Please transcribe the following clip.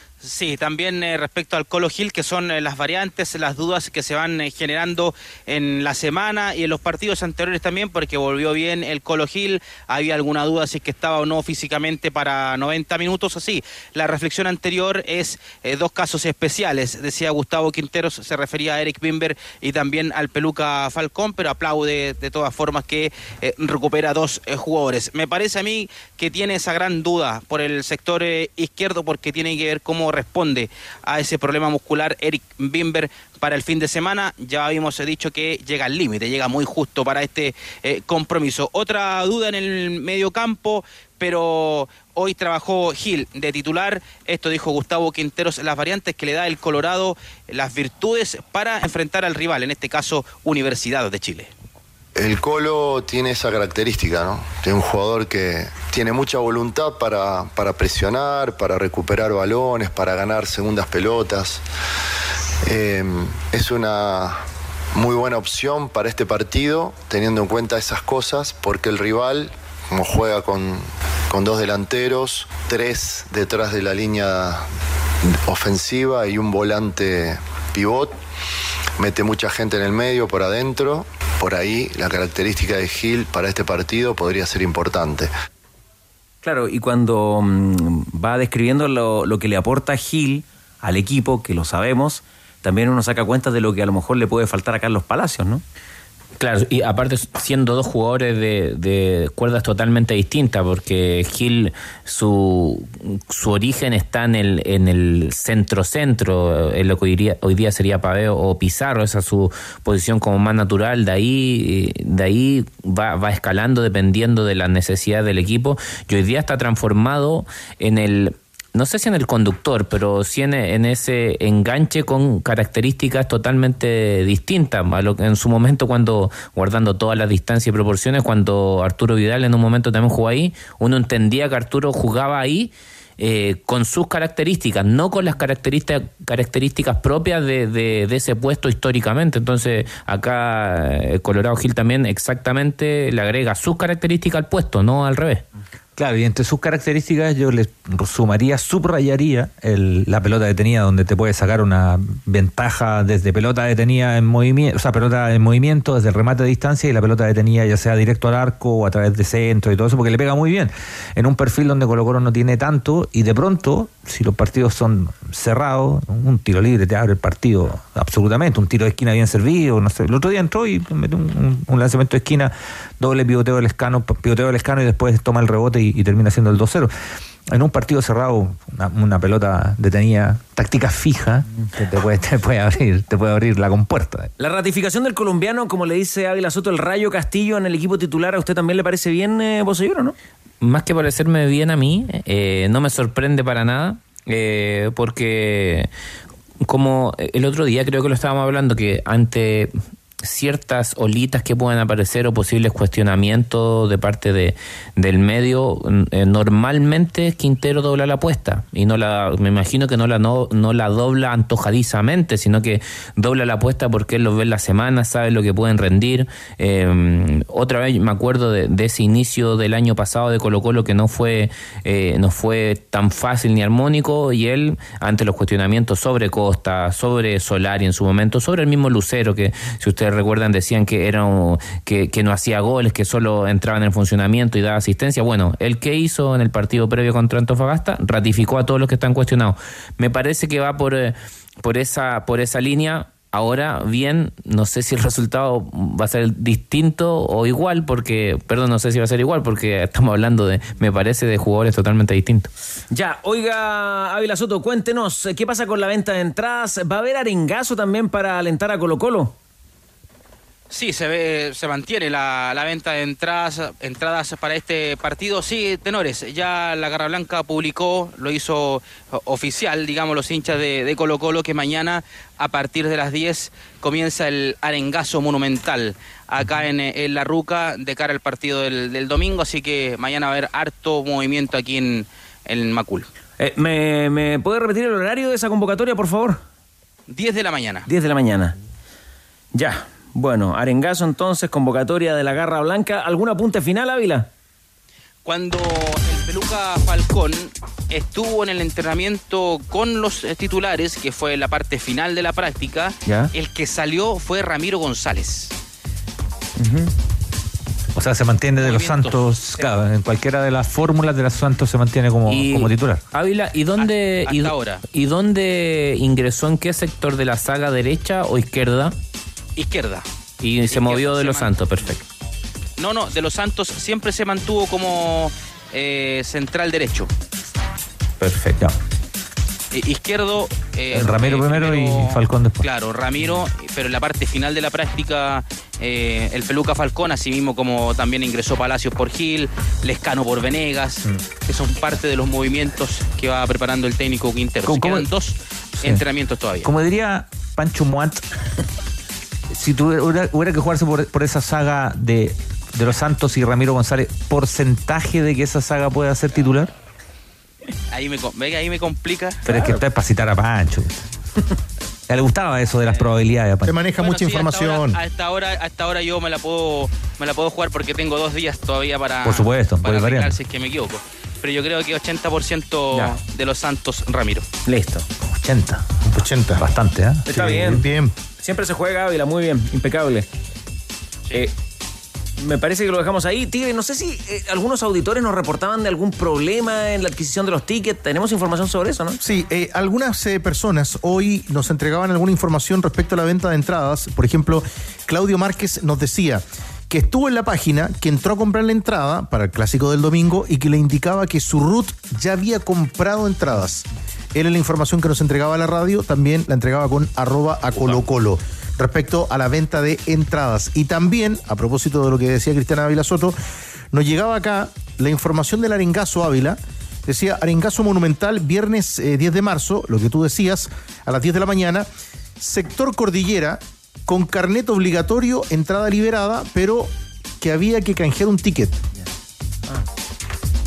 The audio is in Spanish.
Sí, también eh, respecto al Colo Gil, que son eh, las variantes, las dudas que se van eh, generando en la semana y en los partidos anteriores también, porque volvió bien el Colo Gil, había alguna duda si es que estaba o no físicamente para 90 minutos, así. La reflexión anterior es dos casos especiales, decía Gustavo Quinteros, se refería a Eric Bimber y también al Peluca Falcón, pero aplaude de todas formas que recupera dos jugadores. Me parece a mí que tiene esa gran duda por el sector izquierdo, porque tiene que ver cómo responde a ese problema muscular Eric Bimber para el fin de semana. Ya habíamos dicho que llega al límite, llega muy justo para este eh, compromiso. Otra duda en el medio campo, pero hoy trabajó Gil de titular. Esto dijo Gustavo Quinteros, las variantes que le da el Colorado, las virtudes para enfrentar al rival, en este caso Universidad de Chile. El Colo tiene esa característica, ¿no? Tiene un jugador que tiene mucha voluntad para, presionar, para recuperar balones, para ganar segundas pelotas. Em, es una muy buena opción para este partido, teniendo en cuenta esas cosas, porque el rival, como juega con, con dos delanteros, tres detrás de la línea ofensiva y un volante pivot, mete mucha gente en el medio, por adentro, por ahí la característica de Gil para este partido podría ser importante. Claro, y cuando mm, va describiendo lo, que le aporta Gil al equipo, que lo sabemos, también uno saca cuenta de lo que a lo mejor le puede faltar a Carlos Palacios, ¿no? Claro, y aparte siendo dos jugadores de, de cuerdas totalmente distintas, porque Gil, su, su origen está en el, en el centro-centro, en lo que hoy día, hoy día sería Paveo o Pizarro, esa es su posición como más natural, de ahí, de ahí va, va escalando dependiendo de la necesidad del equipo, y hoy día está transformado en el no sé si en el conductor, pero sí en, en, ese enganche con características totalmente distintas a lo que en su momento cuando, guardando todas las distancias y proporciones, cuando Arturo Vidal en un momento también jugó ahí, uno entendía que Arturo jugaba ahí eh, con sus características, no con las características, características propias de, de, de ese puesto históricamente. Entonces, acá el Colorado Gil también exactamente le agrega sus características al puesto, no al revés. Claro, y entre sus características yo le sumaría, subrayaría el, la pelota detenida, donde te puede sacar una ventaja desde pelota detenida en movimiento, o sea, pelota en movimiento, desde el remate de distancia y la pelota detenida ya sea directo al arco o a través de centro y todo eso, porque le pega muy bien. En un perfil donde Colo Colo no tiene tanto y de pronto, si los partidos son cerrados, un tiro libre te abre el partido absolutamente, un tiro de esquina bien servido, no sé. El otro día entró y metió un, un lanzamiento de esquina, doble pivoteo del escano, pivoteo del escano y después toma el rebote y, y termina siendo el 2-0. En un partido cerrado, una, una, pelota detenida, táctica fija, te, te, puede, te, puede, abrir, te puede abrir la compuerta. La ratificación del colombiano, como le dice Ávila Soto, el Rayo Castillo en el equipo titular, ¿a usted también le parece bien, eh, Bosellero, no? Más que parecerme bien a mí, eh, no me sorprende para nada, eh, porque como el otro día creo que lo estábamos hablando, que ante ciertas olitas que puedan aparecer o posibles cuestionamientos de parte de, del medio, eh, normalmente Quintero dobla la apuesta y no la, me imagino que no la no, no la dobla antojadizamente, sino que dobla la apuesta porque él los ve en la semana, sabe lo que pueden rendir. Eh, otra vez me acuerdo de, de, ese inicio del año pasado de Colo Colo que no fue, eh, no fue tan fácil ni armónico y él ante los cuestionamientos sobre Costa, sobre Solari en su momento, sobre el mismo Lucero que si ustedes recuerdan decían que era un, que, no hacía goles, que solo entraba en funcionamiento y daba asistencia. Bueno, el que hizo en el partido previo contra Antofagasta ratificó a todos los que están cuestionados. Me parece que va por, eh, por esa por esa línea. Ahora bien, no sé si el resultado va a ser distinto o igual, porque, perdón, no sé si va a ser igual, porque estamos hablando de, me parece, de jugadores totalmente distintos. Ya, oiga, Ávila Soto, cuéntenos, ¿qué pasa con la venta de entradas? ¿Va a haber arengazo también para alentar a Colo Colo? Sí, se ve, se mantiene la, la, venta de entradas, entradas para este partido. Sí, tenores, ya la Garra Blanca publicó, lo hizo oficial, digamos, los hinchas de, de Colo Colo, que mañana a partir de las 10 comienza el arengazo monumental acá en, en La Ruca de cara al partido del, del, domingo, así que mañana va a haber harto movimiento aquí en, en Macul. Eh, ¿me, ¿Me puede repetir el horario de esa convocatoria, por favor? 10 de la mañana. 10 de la mañana. Ya, bueno, arengazo entonces, convocatoria de la Garra Blanca. ¿Algún apunte final, Ávila? Cuando el Peluca Falcón estuvo en el entrenamiento con los titulares, que fue la parte final de la práctica, ¿Ya? el que salió fue Ramiro González. Uh -huh. O sea, se mantiene de los Santos, claro, en cualquiera de las fórmulas de los Santos se mantiene como, y, como titular. Ávila, ¿y dónde, hasta y, ahora. ¿y dónde ingresó? ¿En qué sector de la saga derecha o izquierda? Izquierda. Y se izquierda, movió de se los. Santos, perfecto. No, no, de los Santos siempre se mantuvo como eh, central derecho. Perfecto. Eh, izquierdo. Eh, Ramiro primero, primero, y Falcón después. Claro, Ramiro, pero en la parte final de la práctica, eh, el Peluca Falcón, así mismo como también ingresó Palacios por Gil, Lescano por Venegas, mm. que son parte de los movimientos que va preparando el técnico Quintero. ¿Cómo, quedan dos sí. entrenamientos todavía. Como diría Pancho Muat, si tuviera hubiera que jugarse por, por esa saga de, de, los Santos y Ramiro González, ¿porcentaje de que esa saga pueda ser titular? Ahí me, ve ahí me complica. Pero claro. es que está para citar a Pancho. le gustaba eso de las probabilidades. Se maneja bueno, mucha sí, información. Hasta ahora, hasta ahora, hasta ahora yo me la puedo me la puedo jugar porque tengo dos días todavía para. Por supuesto, para arreglar si es que me equivoco. Pero yo creo que 80% ya. de los Santos Ramiro. Listo. 80. 80. Bastante, ¿eh? Está sí, bien. Bien. Siempre se juega Ávila, muy bien, impecable. Sí. Eh, Me parece que lo dejamos ahí. Tigre, no sé si eh, algunos auditores nos reportaban de algún problema en la adquisición de los tickets. ¿Tenemos información sobre eso, no? Sí, eh, algunas eh, personas hoy nos entregaban alguna información respecto a la venta de entradas. Por ejemplo, Claudio Márquez nos decía que estuvo en la página, que entró a comprar la entrada para el clásico del domingo y que le indicaba que su root ya había comprado entradas. Él en la información que nos entregaba a la radio también la entregaba con arroba a Colo Colo respecto a la venta de entradas. Y también, a propósito de lo que decía Cristiana Ávila Soto, nos llegaba acá la información del Arengazo Ávila. Decía Arengazo Monumental, viernes 10 de marzo, lo que tú decías, a las 10 de la mañana, sector Cordillera, con carnet obligatorio, entrada liberada, pero que había que canjear un ticket. O